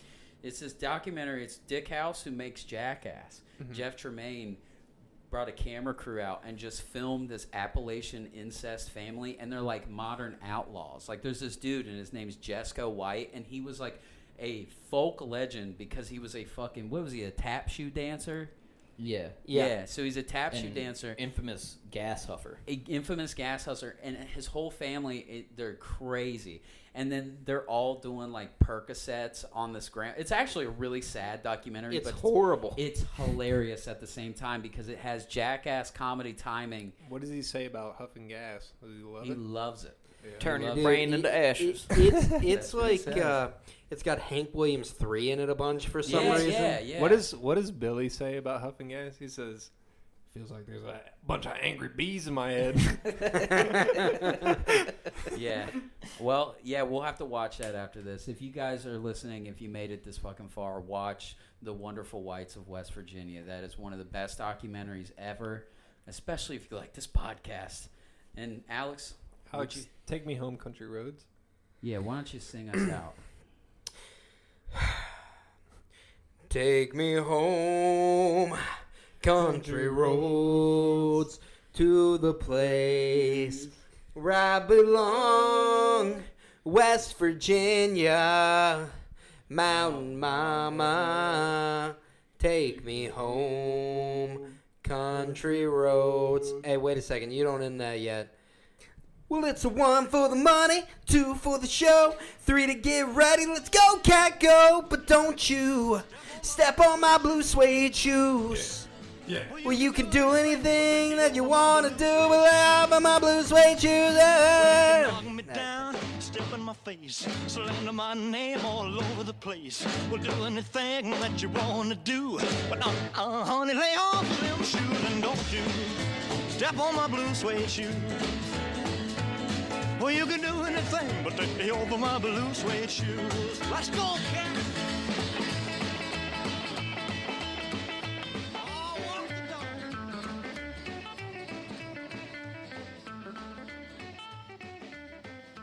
It's this documentary. It's Dick House who makes Jackass. Jeff Tremaine brought a camera crew out and just filmed this Appalachian incest family, and they're like modern outlaws. Like there's this dude, and his name's Jesco White, and he was like a folk legend because he was a fucking what was he a tap shoe dancer? Yeah. Yeah. so he's a tap shoe And dancer, Infamous gas huffer. a infamous gas hustler, and his whole family it, they're crazy. And then they're all doing like Percocets on this ground. It's actually a really sad documentary, It's but horrible. it's hilarious at the same time because it has jackass comedy timing. What does he say about huffing gas? Does he love He it? loves it. Turn your Love it. brain Dude, into it- ashes. it- it's it's That's what it like says. uh, it's got Hank Williams three in it a bunch for some yeah, reason. yeah, yeah. What is what does Billy say about huffing gas? He says, "Feels like there's a bunch of angry bees in my head." yeah. Well, yeah, we'll have to watch that after this. If you guys are listening, if you made it this fucking far, watch The Wonderful Whites of West Virginia. That is one of the best documentaries ever, especially if you like this podcast. And Alex, would Alex, you, take me home, country roads. yeah, why don't you sing us out? Take me home, country roads, to the place where I belong, West Virginia, Mountain Mama. Take me home, country roads. Hey, wait a second, you don't end that yet. Well, it's a one for the money, two for the show, three to get ready. Let's go, cat, go! But don't you step on my blue suede shoes. Well, you can do anything that you want to do, but I'm on my blue suede shoes. knock me down, step in my face, slander my name all over the place. Well, do anything that you wanna do, but uh, uh, honey, lay off them shoes and don't you step on my blue suede shoes. Well, you can do anything, but lay over my blue suede shoes. Let's go, Karen.